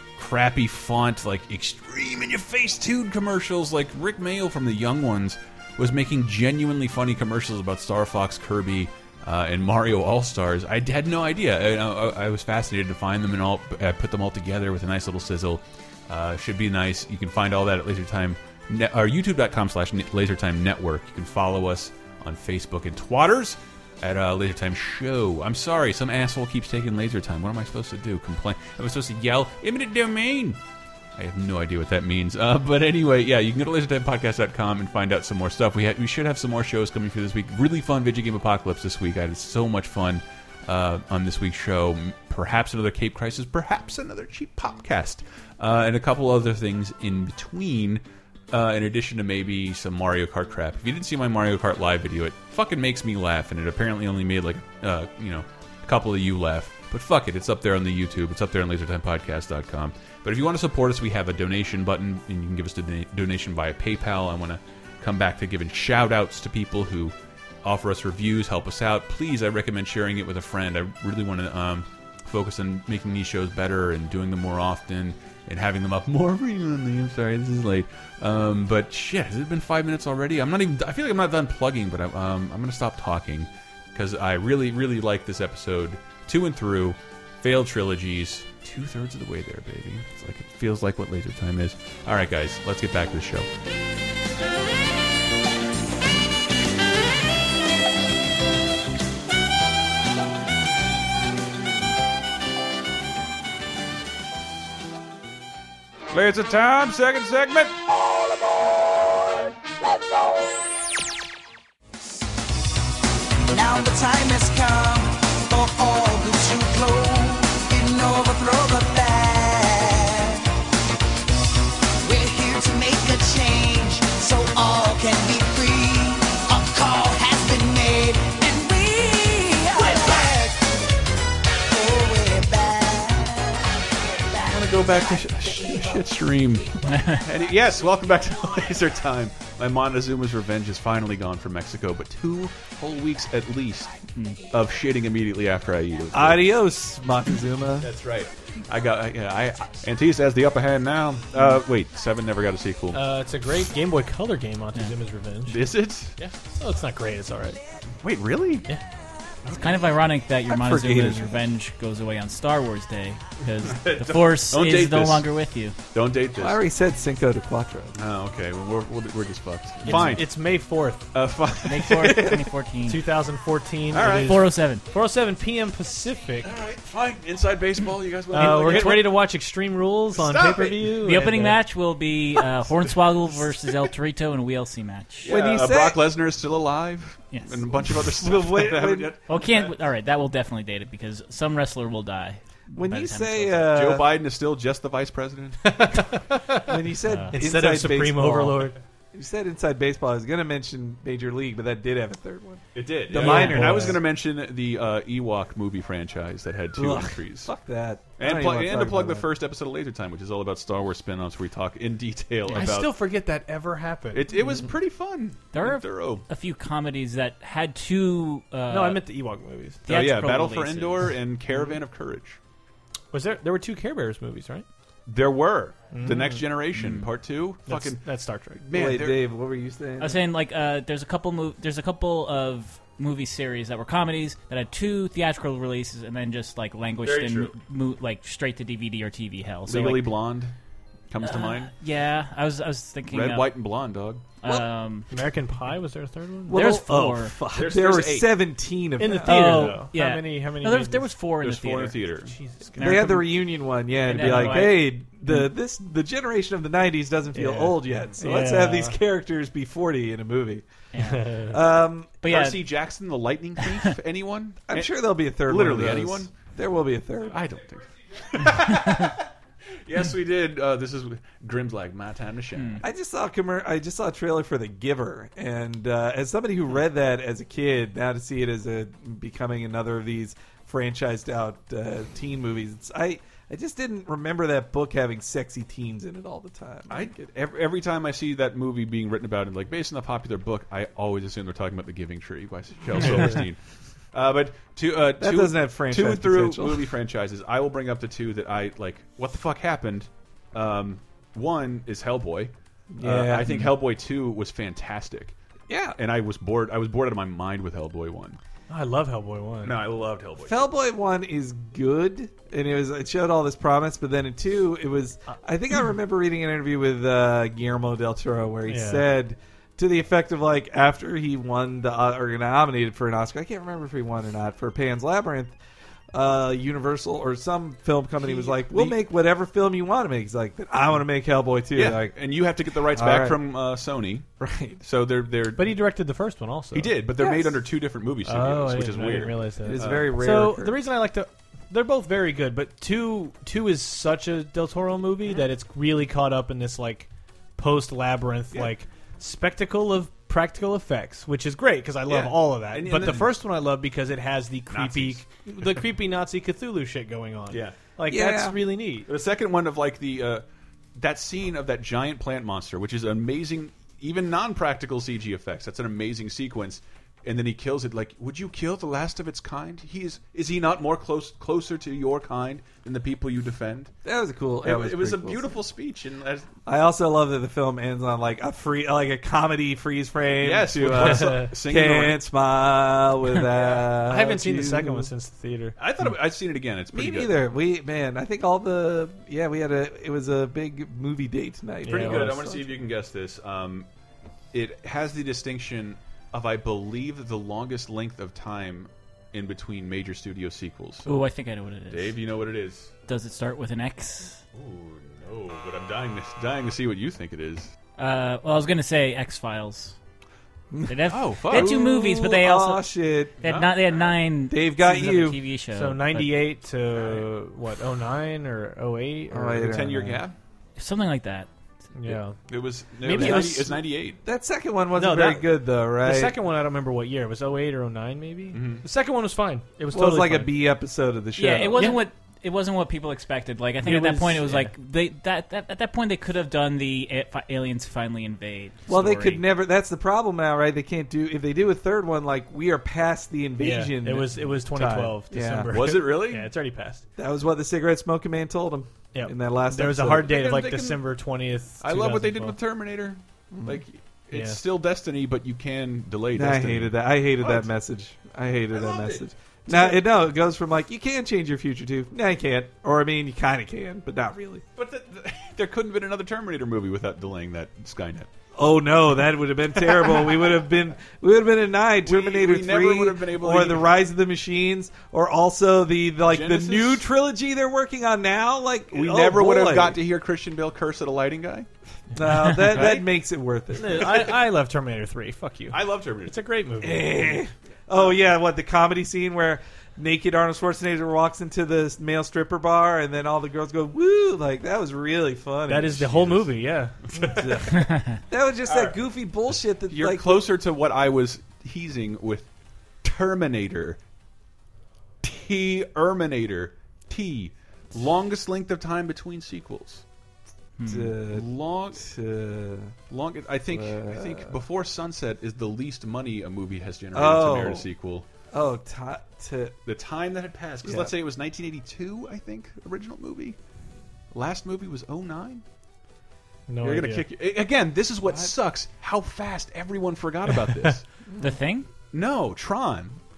crappy font like extreme in your face dude commercials like Rick Mayall from the Young Ones was making genuinely funny commercials about Star Fox, Kirby, uh, and Mario All Stars. I had no idea. And I, I, was fascinated to find them and all. I put them all together with a nice little sizzle. Uh, should be nice. You can find all that at LaserTime ne- or YouTube.com/slash LaserTime Network. You can follow us on Facebook and Twatters at uh, Laser Time Show. I'm sorry, some asshole keeps taking Laser Time. What am I supposed to do? Complain? Am I supposed to yell? Eminent domain. I have no idea what that means. Uh, but anyway, yeah, you can go to lasertimepodcast.com and find out some more stuff. We ha we should have some more shows coming through this week. Really fun video game apocalypse this week. I had so much fun uh, on this week's show. Perhaps another Cape Crisis. Perhaps another cheap popcast, uh, and a couple other things in between. Uh, in addition to maybe some Mario Kart crap. If you didn't see my Mario Kart live video, it fucking makes me laugh, and it apparently only made like uh, you know a couple of you laugh. But fuck it, it's up there on the YouTube. It's up there on lasertimepodcast.com. But if you want to support us, we have a donation button, and you can give us a dona- donation via PayPal. I want to come back to giving shout outs to people who offer us reviews, help us out. Please, I recommend sharing it with a friend. I really want to um, focus on making these shows better and doing them more often and having them up more frequently. I'm sorry, this is late. Um, but shit, has it been five minutes already? I'm not even. I feel like I'm not done plugging, but I'm, um, I'm going to stop talking because I really, really like this episode two and through. Failed trilogies, two thirds of the way there, baby. It's like it feels like what laser time is. All right, guys, let's get back to the show. Laser time, second segment. Now the time has come for all good to glow and overthrow the bad. We're here to make a change so all can be free. A call has been made and we are back. Oh, we're back. I'm gonna go back to sh- sh- shit stream. and yes, welcome back to Laser Time. My Montezuma's revenge is finally gone from Mexico, but two whole weeks at least of shitting immediately after I eat it. Adios, Montezuma. That's right. I got yeah. I Antista has the upper hand now. Uh, wait, Seven never got a sequel. Uh, it's a great Game Boy Color game, Montezuma's Revenge. Is it? Yeah. Oh, it's not great. It's all right. Wait, really? Yeah. It's kind of ironic that your I forget Montezuma's it. Revenge goes away on Star Wars Day because the Force don't is date no this. longer with you. Don't date this. I already said Cinco de Cuatro. Oh, okay. Well, we're, we're, we're just fucked. Fine. It's May 4th. Uh, fine. May 4th, 2014. 2014. All right. It is 407. 407 p.m. Pacific. All right, fine. Inside baseball, you guys want Uh, to we're getting ready to watch Extreme Rules on Stop pay it. per view. The opening match will be uh, Hornswoggle versus El Torito in a WLC match. Yeah, When he uh, said- Brock Lesnar is still alive, Yes. and a bunch of other stuff wait, that haven't when- yet. Well, can't. All right, that will definitely date it because some wrestler will die. When by the you time it's say over. uh, Joe Biden is still just the vice president. when you said inside Instead of Supreme baseball, Overlord. you said inside baseball. I was going to mention Major League, but that did have a third one. It did. The yeah. minor. And I was going to mention the uh, Ewok movie franchise that had two Ugh, entries. Fuck that. I And, don't pl- even wanna and to talk plug about the that. first episode of Laser Time, which is all about Star Wars spin-offs. We talk in detail I about still forget that ever happened. it. It was pretty fun. There and are- thorough. A few comedies that had two. Uh, no, I meant the Ewok movies. Oh, yeah, theatrical Battle for releases. Endor and Caravan of Courage. Was there? There were two Care Bears movies, right? There were the Next Generation Part Two. That's, Fucking that's Star Trek. man, Wait, there- Dave, what were you saying? I was saying like uh, there's a couple mov- there's a couple of movie series that were comedies that had two theatrical releases and then just like languished Very in true. mo- like straight to DVD or TV hell. So, Legally like, Blonde comes to mind. yeah, I was I was thinking Red, uh, white, and blonde, dog. Um, American Pie was there a third one? Well, there's oh, four. fuck. There's- there there's were eight. seventeen of in the them. theater, Oh, though. yeah. How many? How many? no, there, was- movies? there was four in the There's theater. four in the theater. Jesus. They had the reunion one, yeah, and And to be then, like, like- hey, the this the generation of the '90s doesn't feel Yeah. old yet, so let's have these Yeah. characters be 40 in a movie. Yeah. Um, But yeah, Percy Jackson, the Lightning Thief. Anyone? I'm Eh, sure there'll be a third. Literally one of those. anyone? There will be a third. I don't think. yes, we did. Uh, this is Grimm's like my time to shine. I just saw a commer- I just saw a trailer for The Giver, and uh, as somebody who read that as a kid, now to see it as a becoming another of these franchised out uh, teen movies, it's, I I just didn't remember that book having sexy teens in it all the time. I get every, every time I see that movie being written about and like based on a popular book, I always assume they're talking about The Giving Tree by Shel Silverstein. Uh, but two, uh, That two, doesn't have franchise two and through potential. movie franchises. I will bring up the two that I like. What the fuck happened? Um, one is Hellboy. Yeah. uh, I think Hellboy two was fantastic, yeah, and I was bored. I was bored out of my mind with Hellboy one. I love Hellboy one. No, I loved Hellboy. Fellboy one is good, and it was it showed all this promise, but then in two, it was. Uh, I think I remember reading an interview with uh, Guillermo del Toro where he Yeah. said to the effect of like after he won the uh, or nominated for an Oscar, I can't remember if he won or not for Pan's Labyrinth. Uh, Universal or some film company was like, "We'll the- make whatever film you want to make." He's like, "But "I want to make Hellboy too." Yeah, Like, and you have to get the rights All back right. from uh, Sony, right? so they're they're. But he directed the first one also. he did, but they're Yes. made under two different movie Oh, studios, I which didn't- is I weird. didn't realize that. Oh. It is very rare. So for- the reason I like to, they're both very good, but two two is such a Del Toro movie that it's really caught up in this like post labyrinth Yeah. like spectacle of practical effects, which is great because I love Yeah. all of that. And- but and the then- first one I love because it has the creepy Nazis. the creepy Nazi Cthulhu shit going on. Yeah. like Yeah. that's really neat. The second one of like the uh, that scene of that giant plant monster, which is amazing, even non-practical CG effects. That's an amazing sequence. And then he kills it. Like, would you kill the last of its kind? He is, is he not more close closer to your kind than the people you defend? that was a cool. that It, it was a pretty cool. beautiful speech, and as, I also love that the film ends on like a free, like a comedy freeze frame. yes, to, with uh, us singing. can't smile without. I haven't seen the second you. one since the theater. I thought it- I've seen it again. It's Me pretty good. neither. We man, I think all the yeah we had a it was a big movie date tonight. Pretty Yeah, good. I well, want to see if you can guess this. Um, it has the distinction of, I believe, the longest length of time in between major studio sequels. ooh, I think I know what it is. Dave, you know what it is? Does it start with an X? Ooh, no, but I'm dying to, dying to see what you think it is. Uh, well, I was gonna say X Files. Oh, fuck. They had two movies, but they Ooh, also aw, Oh, shit. they had, not, they had nine. Dave got seasons of a you. TV show. So but ninety eight to what 09 or 08 or Oh, I don't Ten year know. gap? something like that. yeah. It was, no, Maybe it it was, was- 90 it's 98. That second one wasn't No, very that- good though, right? The second one I don't remember what year. It oh Mm-hmm. was 08 or 09 maybe. The second one was fine. It was Well, it was totally like a fine. B episode of the show. Yeah, it wasn't Yeah. what it wasn't what people expected. Like I think It at was- that point it was yeah. like they that, that at that point they could have done the a- fi- aliens finally invade. Well, they story. could never. That's the problem now, right? They can't do if they do a third one. Like we are past the invasion. it was- it was 2012 time. December. Yeah. Was it really? Yeah, it's already passed. That was what the cigarette smoking man told him. Yeah, in that last. There was a episode. hard date of They like can- December twentieth. I love what they did with Terminator. Like it's Yeah. still Destiny, but you can delay. No, I Destiny. hated that. I hated that What? message. I hated that message. Now it no, it goes from like you can change your future to no, you can't, or I mean you kind of can, but not really. But the, the, there couldn't have been another Terminator movie without delaying that Skynet. Oh no, that would have been terrible. we would have been we would have been denied Terminator we never Three, would have been able to or even- the Rise of the Machines, or also the like Genesis? the new trilogy they're working on now. Like We oh, never would boy. have got to hear Christian Bale curse at a lighting guy. No, that that makes it worth it. I, I love Terminator Three. Fuck you. I love Terminator. It's a great movie. Eh. Oh yeah, what the comedy scene where naked Arnold Schwarzenegger walks into the male stripper bar and then all the girls go woo like that was really funny. That is the whole movie. Yeah. that was just that goofy bullshit that You're like closer to what I was teasing with Terminator, Terminator, T. Longest length of time between sequels. long, long. I think. I think before sunset is the least money a movie has generated Oh. to merit a sequel. oh ta- to The time that had passed, because Yeah. let's say it was 1982, I think, original movie. Last movie was 09. No You're idea. gonna kick a- again. This is what sucks. How fast everyone forgot about this. the thing. No, Tron.